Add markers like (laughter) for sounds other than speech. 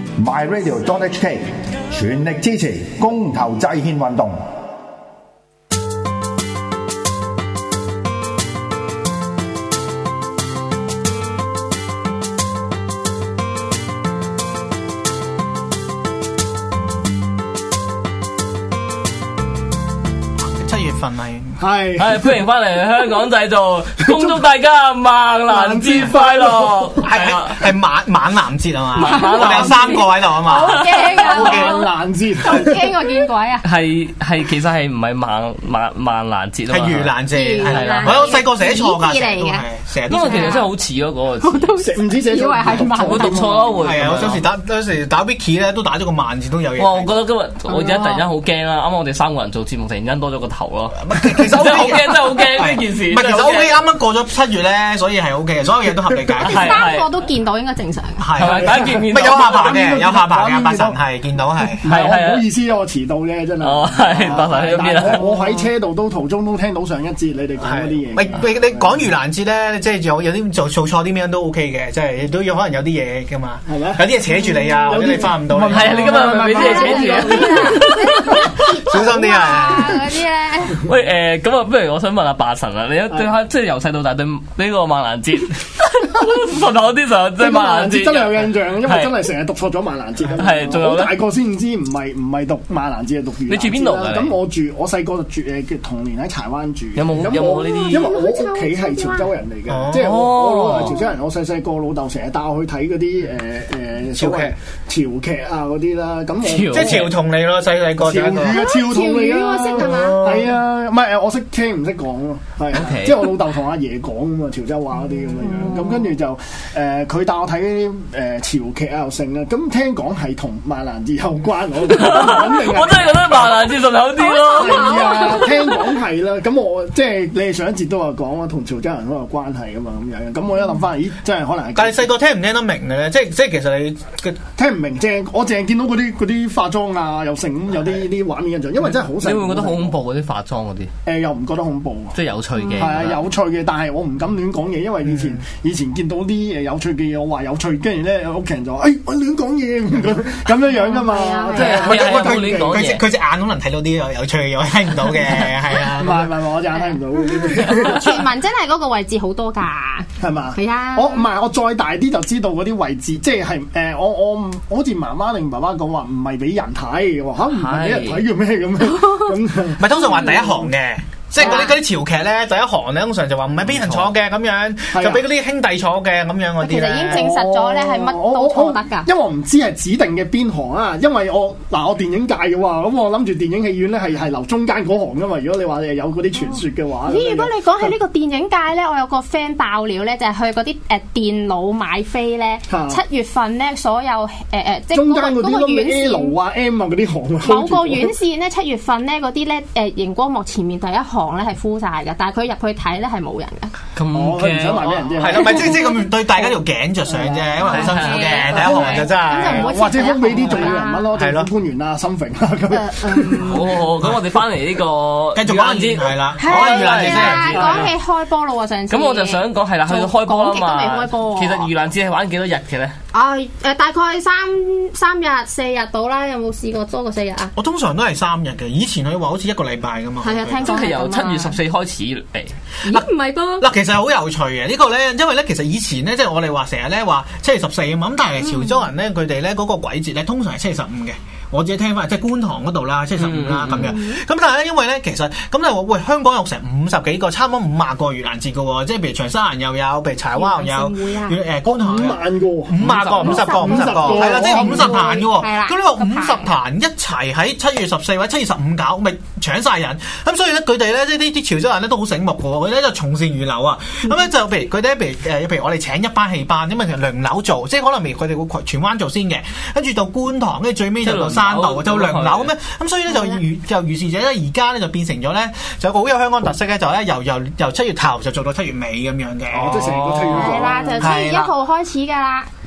myradio.hk 全力支持公投制憲運動。七月份係係系欢迎翻嚟香港製造，恭祝大家萬能節快樂！ (laughs) 係啊，係係晚晚南節啊嘛，晚我哋有三個喺度啊好嘛，驚啊！好我難知。好驚我見鬼啊！係係其實係唔係萬萬萬能節啊係嘛？盂蘭節，係盂啦蘭，我我細個寫錯㗎，紙字嚟成日都係成嘅日都因為其實真係好似嗰個字，食唔知寫以為係萬我讀錯咯會。係啊，我有時打有時打 wiki 咧都打咗個萬字都有嘢睇。哇！我覺得今日我而家突然間好驚啦，啱啱我哋三個人做節目，突然間多咗個頭咯。其 (laughs) 實真 O K 係好驚，真係好驚呢件事。唔係，其實 O 真係好 K，驚啱啱過咗七月咧，所以係 O K 嘅，所有嘢都合理解決。係三個都見到應該正常。啊係係咪？大家見唔見唔係有到？下巴嘅，有下巴嘅，八神係見到係。唔係係係我唔啊好意思啊，我遲到啫，真係。哦係麻煩你嗰邊啊但係我我喺車度都途中都聽到上一節你哋講嗰啲嘢。喂，你你講盂蘭節咧，即係有有啲做做錯啲咩都 OK 嘅，即係都有可能有啲嘢噶嘛，係有咩啲嘢扯住你啊，或者你翻唔到嚟，係啊！你今日係咪俾啲嘢扯住啊？小心啲啊！啊嗰啲咧，喂誒，咁啊，不如我想問下八神啦，你一對下即係由細到大對呢個萬能節， (laughs) 順口啲就即即係係萬能節真係有印象，因為係真係成日讀錯咗萬蘭節啊嘛。係仲有我咧大個先知，唔係唔係讀萬蘭節，係讀盂蘭節啦啊你住邊度㗎你咁我住我細個就住誒嘅童年喺柴灣住。有冇咁有冇我呢啲因為我屋企係潮州人嚟哦嘅，即係我我老豆係潮州人，我細細個老豆成日帶我去睇嗰啲誒誒所謂潮劇啊嗰啲啦。咁潮我即係潮童嚟咯，細細個哦就潮一個語啊，潮同嚟潮語啊，我識㗎嘛係啊，唔係我識聽唔識講咯，係啊 OK 即係我老豆同阿爺講咁啊，潮州話嗰啲咁樣樣，咁跟住就誒佢帶我睇誒潮劇啊又剩啊，咁聽講係同萬蘭節有關，我肯定我真係覺得萬能節順口啲咯。係啊，聽講係啦，咁我即係你哋上一節都話講啊，同潮州人好有關係噶嘛，咁樣，咁我一諗翻，咦，真係可能係咁，但係細個聽唔聽得明嘅咧？即係即係其實你嘅聽唔明正，我淨係見到嗰啲嗰啲化妝啊又剩咁有啲啲畫面印象，因為真係好啊細，你會唔會覺得好恐怖嗰啲化妝嗰啲，誒又唔覺得恐怖喎即係有趣嘅。係啊，有趣嘅，但係我唔敢亂講嘢，因為以前、嗯以前見到啲誒有趣嘅嘢，我話有趣，跟住咧屋企人就話：，誒、我亂講嘢咁 (laughs) 咁樣樣噶嘛係啊，即係係啊係啊佢冇亂講佢嘢隻佢隻眼可能睇到啲有有趣嘅嘢，我聽唔到嘅，係唔啊。係唔係，我就睇唔到 (laughs) 傳嘅，聞真係嗰個位置好多㗎。係嘛？係啊我唔係我再大啲就知道嗰啲位置，即係係誒，我我唔我好似媽媽定爸爸講話唔係俾人睇，我話嚇唔係俾人睇嘅咩咁 (laughs) 樣咁。唔係通常話第一行嘅。即係嗰啲嗰啲潮劇咧，第一行咧通常就話唔係俾人坐嘅咁樣，啊就俾嗰啲兄弟坐嘅咁樣嗰啲其實已經咧。證實咗咧，係乜哦我都錯得㗎。因為我唔知係指定嘅邊行啊，因為我嗱我電影界嘅話，咁我諗住電影戲院咧係係留中間嗰行噶嘛。如果你話你有嗰啲傳說嘅話，咦？如果你講起呢個電影界咧，我有個 friend 爆料咧，就係去嗰啲誒電腦買飛咧，嚇七月份咧所有誒誒，即係中嗰間嗰個啲嗰個乜院咩 L 線。啊 M 啊嗰啲行啊，某個院線咧，七月份咧嗰啲咧，誒熒光幕前面第一行咧係 full 曬嘅，但係佢入去睇咧係冇人嘅。咁我佢唔哦想賣俾人嘅。啫，係咯，咪即係即係咁啊對大家條頸着想啫，因為好辛苦嘅第一行就真咁就唔係好。或者封俾啊啲重要人物咯，係政咯府官員啊、心平啊咁樣。嗯好好好，咁我哋翻嚟呢個繼續盂蘭講節先係。啦，講完係盂蘭節啊，先。講起開波啦喎，上次。咁我就想講係啦，去到開波啦啊嘛。其實盂蘭節係玩幾多日嘅咧？啊誒、大概三三日四日到啦，有冇試過多過四日啊？我通常都係三日嘅，以前佢話好似一個禮拜噶嘛。係啊，聽都講係由咁七啊月十四開始嚟。咦啊唔係噃，嗱，其實好有趣嘅呢個咧，因為咧其實以前咧，即係我哋話成日咧話七月十四啊嘛，咁但係潮州人咧佢哋咧嗰個鬼節咧通常係七月十五嘅。我自己聽翻即係觀塘嗰度啦，七月十五啦咁樣。咁但係咧，因為咧其實咁就話喂，香港有成五十幾個，差唔多五萬個盂蘭節嘅喎，即係譬如長沙人又有，譬如柴灣又有，盂蘭勝會啊誒觀塘五又有萬個喎，五萬個、五十個、五十個，五十個係啦，即係五十壇嘅喎。係啦咁呢個五十壇一齊喺七月十四或者七月十五搞，咪搶晒人。咁所以咧，佢哋咧，即係呢啲潮州人咧都好醒目嘅喎，佢咧就從善如流啊。咁咧就譬如佢哋譬如誒，譬如我哋請一班戲班，因為其實輪流做，即係可能譬如佢哋會荃灣做先嘅，跟住到觀塘，跟住最尾就到即山度，就梁梁樓咁樣。咁所以咧就如就如是者咧，而家咧就變成咗咧，就有個好有香港特色咧，就咧由由由七月頭就做到七月尾咁樣哦嘅。即係成個推廣係啦，就七月一號開始㗎啦。